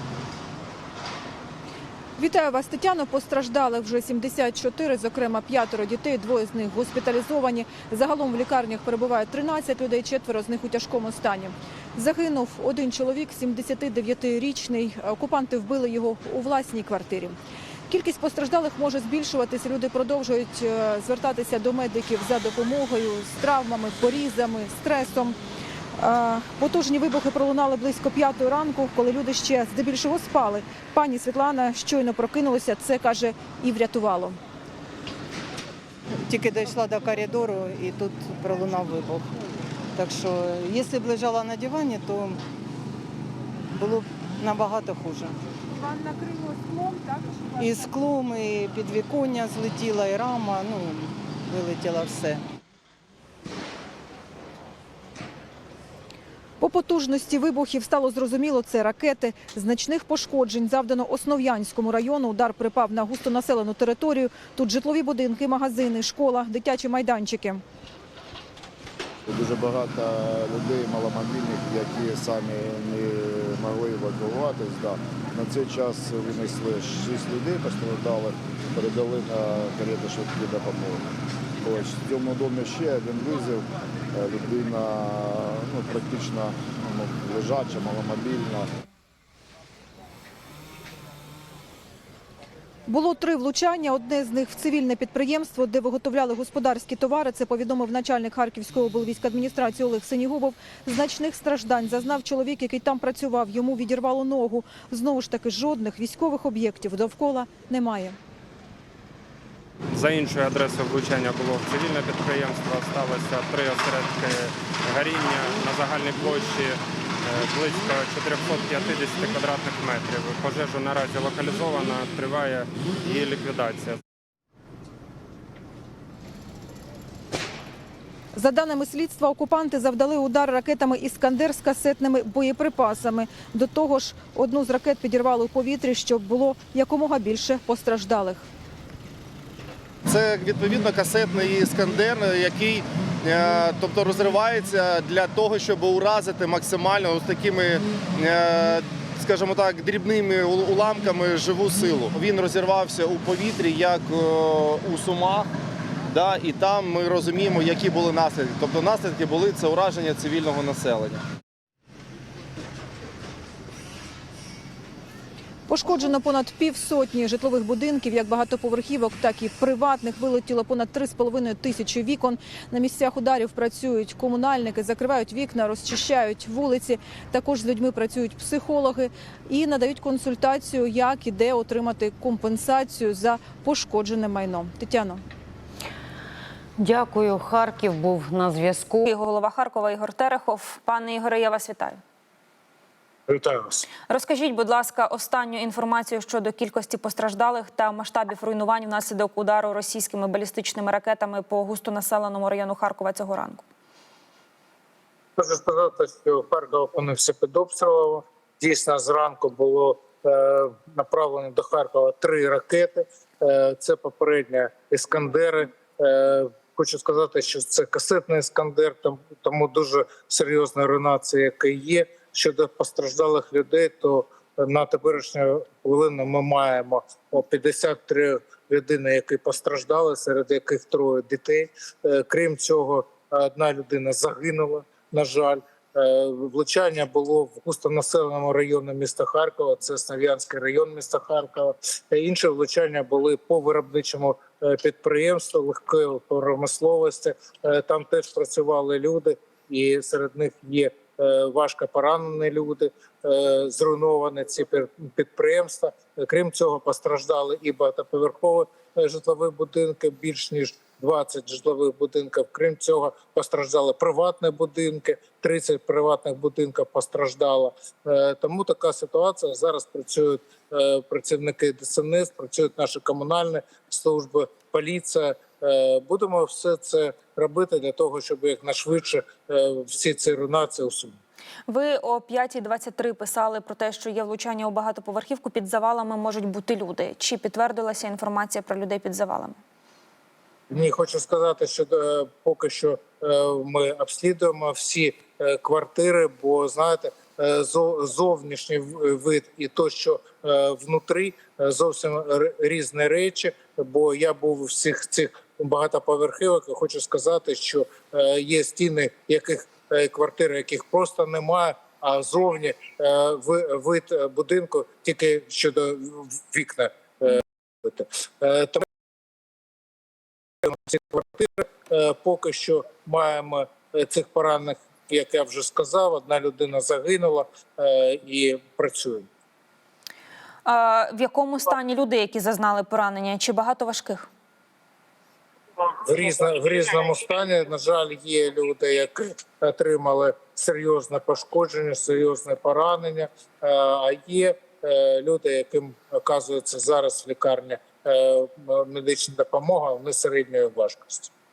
Вітаю вас, Тетяно. Постраждали вже 74, зокрема п'ятеро дітей. Двоє з них госпіталізовані. Загалом в лікарнях перебуває 13 людей, четверо з них у тяжкому стані. Загинув один чоловік, 79-річний. Окупанти вбили його у власній квартирі. Кількість постраждалих може збільшуватися. Люди продовжують е, звертатися до медиків за допомогою з травмами, порізами, стресом. Потужні вибухи пролунали близько п'ятої ранку, коли люди ще здебільшого спали. Пані Світлана щойно прокинулася. Це каже і врятувало. Тільки дійшла до коридору і тут пролунав вибух. Так що, якщо б лежала на дивані, то було б набагато хуже. Вам накрило склом, так? І склом, і підвіконня злетіла, і рама, ну, вилетіло все. По потужності вибухів стало зрозуміло, це ракети. Значних пошкоджень завдано Основ'янському району. Удар припав на густонаселену територію. Тут житлові будинки, магазини, школа, дитячі майданчики. Дуже багато людей маломобільних, які самі не могли евакуюватись. Да. На цей час винесли 6 людей постраждалих, передали на карету швидкої допомоги. Ось в цьому домі ще один визов. Е, Людина ну, практично ну, лежача, маломобільна. Було три влучання. Одне з них в цивільне підприємство, де виготовляли господарські товари. Це повідомив начальник Харківської облвійськадміністрації Олег Синігубов. Значних страждань зазнав чоловік, який там працював. Йому відірвало ногу. Знову ж таки, жодних військових об'єктів довкола немає. За іншою адресою влучання було в цивільне підприємство. Сталося три осередки горіння на загальній площі е, близько 450 квадратних метрів. Пожежа наразі локалізована, триває її ліквідація. За даними слідства, окупанти завдали удар ракетами «Іскандер» з касетними боєприпасами. До того ж, одну з ракет підірвали у повітрі, щоб було якомога більше постраждалих. Це відповідно касетний іскандер, який е, тобто розривається для того, щоб уразити максимально ось такими. е, Скажімо так, дрібними уламками живу силу. Він розірвався у повітрі, як е, у Сумах, да, і там ми розуміємо, які були наслідки. Тобто наслідки були це ураження цивільного населення. Пошкоджено понад півсотні житлових будинків, як багатоповерхівок, так і приватних. Вилетіло понад 3,5 тисячі вікон. На місцях ударів працюють комунальники, закривають вікна, розчищають вулиці. Також з людьми працюють психологи і надають консультацію, як і де отримати компенсацію за пошкоджене майно. Тетяно. Дякую. Харків був на зв'язку. Голова Харкова Ігор Терехов. Пане Ігоре, я вас вітаю. Вітаю вас. Розкажіть, будь ласка, останню інформацію щодо кількості постраждалих та масштабів руйнувань внаслідок удару російськими балістичними ракетами по густонаселеному району Харкова цього ранку. Хочу сказати, що Харків опинився під обстрілом. Дійсно, зранку було е, направлено до Харкова три ракети. Е, це попередньо іскандери. Е, хочу сказати, що це касетний іскандер, тому дуже серйозна руйнація, яка є. Щодо постраждалих людей, то на теперішню хвилину ми маємо о, 53 людини, які постраждали, серед яких троє дітей. Е, Крім цього, одна людина загинула. На жаль, Е, влучання було в густонаселеному районі міста Харкова. Це Снав'янський район міста Харкова. Інші влучання були по виробничому е, підприємству легкої промисловості. Там теж працювали люди, і серед них є важко поранені люди, е, зруйновані ці підприємства. Е, Крім цього, постраждали і багатоповерхові е, житлові будинки більш ніж 20 житлових будинків. Крім цього, постраждали приватні будинки. 30 приватних будинків постраждало. Е, Тому така ситуація. Зараз працюють е, працівники ДСНС, працюють наші комунальні служби, поліція. Е, Будемо все це робити для того, щоб якнайшвидше всі ці руйнації усунути. Ви о 5.23 писали про те, що є влучання у багатоповерхівку. Під завалами можуть бути люди. Чи підтвердилася інформація про людей під завалами? Ні, хочу сказати, що е, поки що е, ми обслідуємо всі е, квартири, бо знаєте, зо- зовнішній вид і то, що внутрі, зовсім різні речі. Бо я був у всіх цих багатоповерхівок. і Хочу сказати, що є стіни, яких квартири, яких просто немає. А зовні ви- вид будинку тільки щодо вікна. е, Ці квартири. Е, Поки що маємо е, цих поранених, як я вже сказав. Одна людина загинула е, і працює. А, в якому стані люди, які зазнали поранення? Чи багато важких? В, різно, в різному стані. На жаль, є люди, які отримали серйозне пошкодження, серйозне поранення. А є люди, яким оказується зараз в лікарні е, медична допомога, вони середньої важкості.